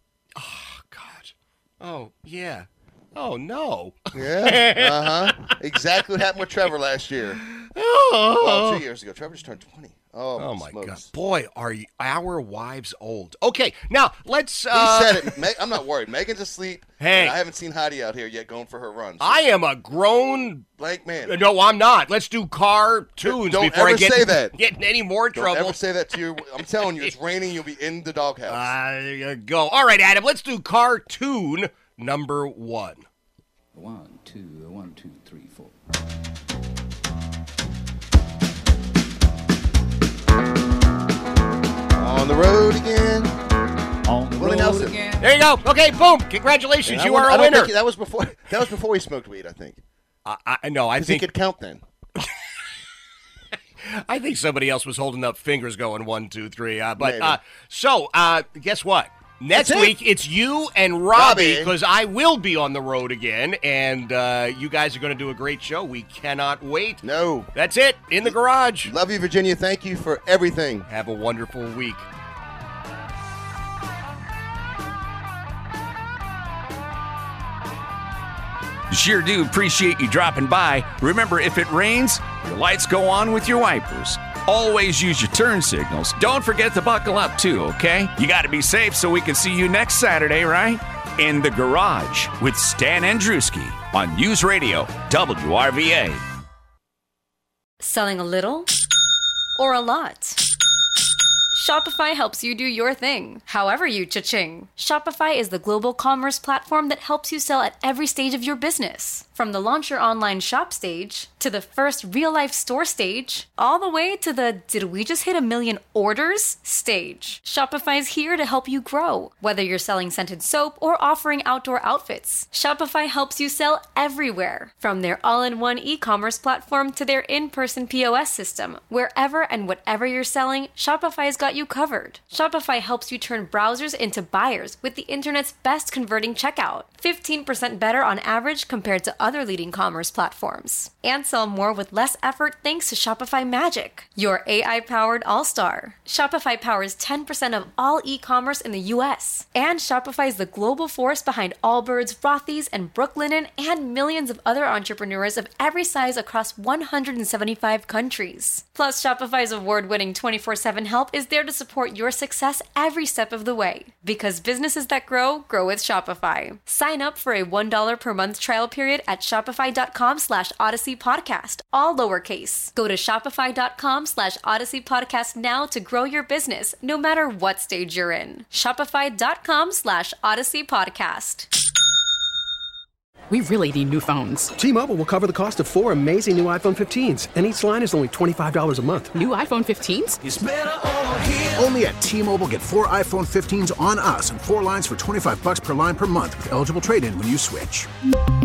Oh, yeah. Oh, no. Yeah. uh huh. Exactly what happened with Trevor last year. Oh. Well, two years ago, Trevor just turned 20. Oh, Oh, my smokes. God. Boy, are you, our wives old. Okay, now let's. He Uh, said it. Me- I'm not worried. Megan's asleep. Hey. and I haven't seen Heidi out here yet going for her runs. I am a grown blank man. No, I'm not. Let's do car tunes Don't before ever I get say that. Get in any more Don't trouble. ever say that to you. I'm telling you, it's raining. You'll be in the doghouse. Ah, there you go. All right, Adam. Let's do cartoon number one. One, two, one, two, three, four. Ah. On the road again. On Willie Nelson. There you go. Okay, boom. Congratulations, And I you wonder- are I a don't winner. think- that was before. That was before he smoked weed. I think. I, I no, I 'Cause he think could count then. I think somebody else was holding up fingers, going one, two, three. Uh, but Maybe. uh, so, uh, guess what? Next That's it. week it's you and Robbie Robbie. because I will be on the road again, and uh, you guys are going to do a great show. We cannot wait. No. That's it in the garage. Love you, Virginia. Thank you for everything. Have a wonderful week. Sure do appreciate you dropping by. Remember, if it rains, your lights go on with your wipers. Always use your turn signals. Don't forget to buckle up, too, okay? You got to be safe so we can see you next Saturday, right? In the garage with Stan Andruski on News Radio WRVA. Selling a little or a lot? Shopify helps you do your thing, however you cha-ching. Shopify is the global commerce platform that helps you sell at every stage of your business. From the launch your online shop stage, to the first real-life store stage, all the way to the did we just hit a million orders stage. Shopify is here to help you grow, whether you're selling scented soap or offering outdoor outfits. Shopify helps you sell everywhere, from their all-in-one e-commerce platform to their in-person POS system. Wherever and whatever you're selling, Shopify's got you covered. Shopify helps you turn browsers into buyers with the internet's best converting checkout. 15% better on average compared to other leading commerce platforms. And sell more with less effort thanks to Shopify Magic, your AI powered all star. Shopify powers 10% of all e commerce in the US. And Shopify is the global force behind Allbirds, Rothy's, and Brooklinen, and millions of other entrepreneurs of every size across 175 countries. Plus, Shopify's award winning 24 7 help is there to support your success every step of the way. Because businesses that grow, grow with Shopify. Sign up for a $1 per month trial period at shopify.com slash odyssey podcast, all lowercase. Go to shopify.com slash odyssey podcast now to grow your business, no matter what stage you're in. Shopify.com slash odyssey podcast. We really need new phones. T-Mobile will cover the cost of four amazing new iPhone 15s, and each line is only twenty-five dollars a month. New iPhone 15s? Only at T-Mobile, get four iPhone 15s on us and four lines for 25 bucks per line per month with eligible trade-in when you switch.